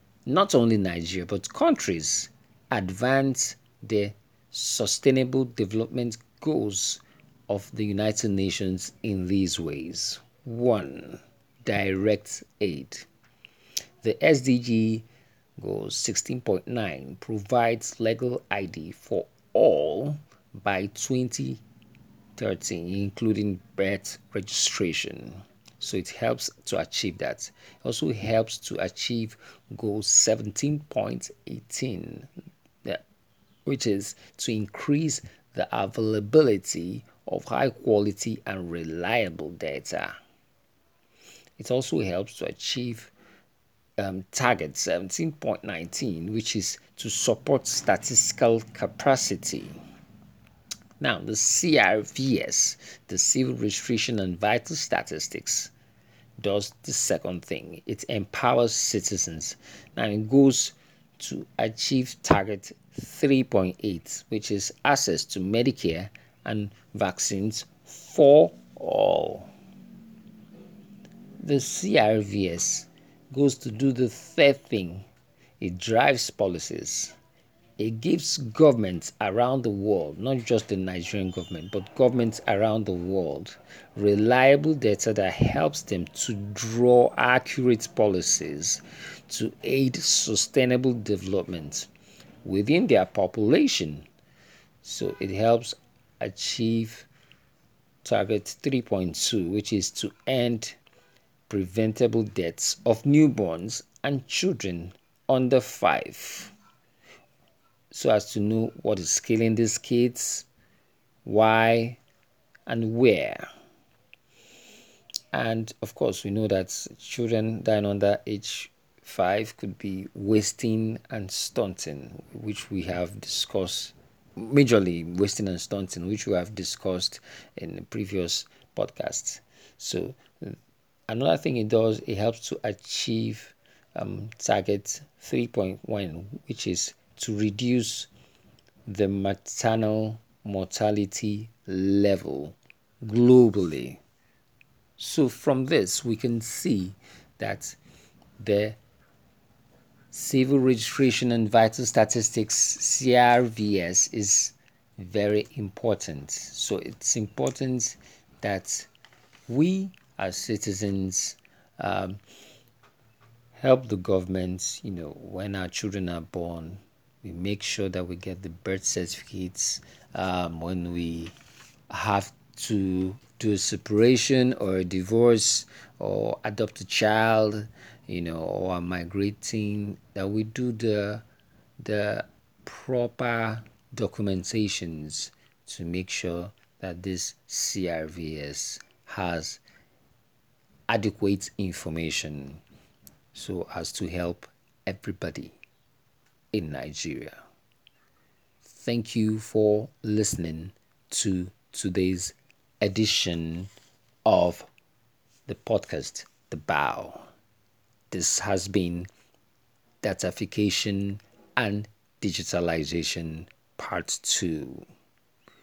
not only Nigeria, but countries advance the sustainable development goals of the United Nations in these ways. 1. Direct aid. The SDG goes 16.9 provides legal ID for all by 2030, including birth registration. So it helps to achieve that. It also helps to achieve goal 17.18, which is to increase the availability of high quality and reliable data. It also helps to achieve um, target 17.19, which is to support statistical capacity. Now, the CRVS, the Civil Registration and Vital Statistics, does the second thing. It empowers citizens. Now, it goes to achieve target 3.8, which is access to Medicare and vaccines for all. The CRVS goes to do the third thing it drives policies. It gives governments around the world, not just the Nigerian government, but governments around the world, reliable data that helps them to draw accurate policies to aid sustainable development within their population. So it helps achieve target 3.2, which is to end preventable deaths of newborns and children under 5 so as to know what is killing these kids, why, and where. And of course, we know that children dying under age 5 could be wasting and stunting, which we have discussed majorly wasting and stunting, which we have discussed in the previous podcasts. So Another thing it does, it helps to achieve um, target 3.1, which is to reduce the maternal mortality level globally. So, from this, we can see that the Civil Registration and Vital Statistics CRVS is very important. So, it's important that we as citizens um, help the government you know when our children are born. We make sure that we get the birth certificates um, when we have to do a separation or a divorce or adopt a child you know or migrating that we do the the proper documentations to make sure that this CRVS has adequate information so as to help everybody in Nigeria. Thank you for listening to today's edition of the podcast, The Bow. This has been Datafication and Digitalization Part 2.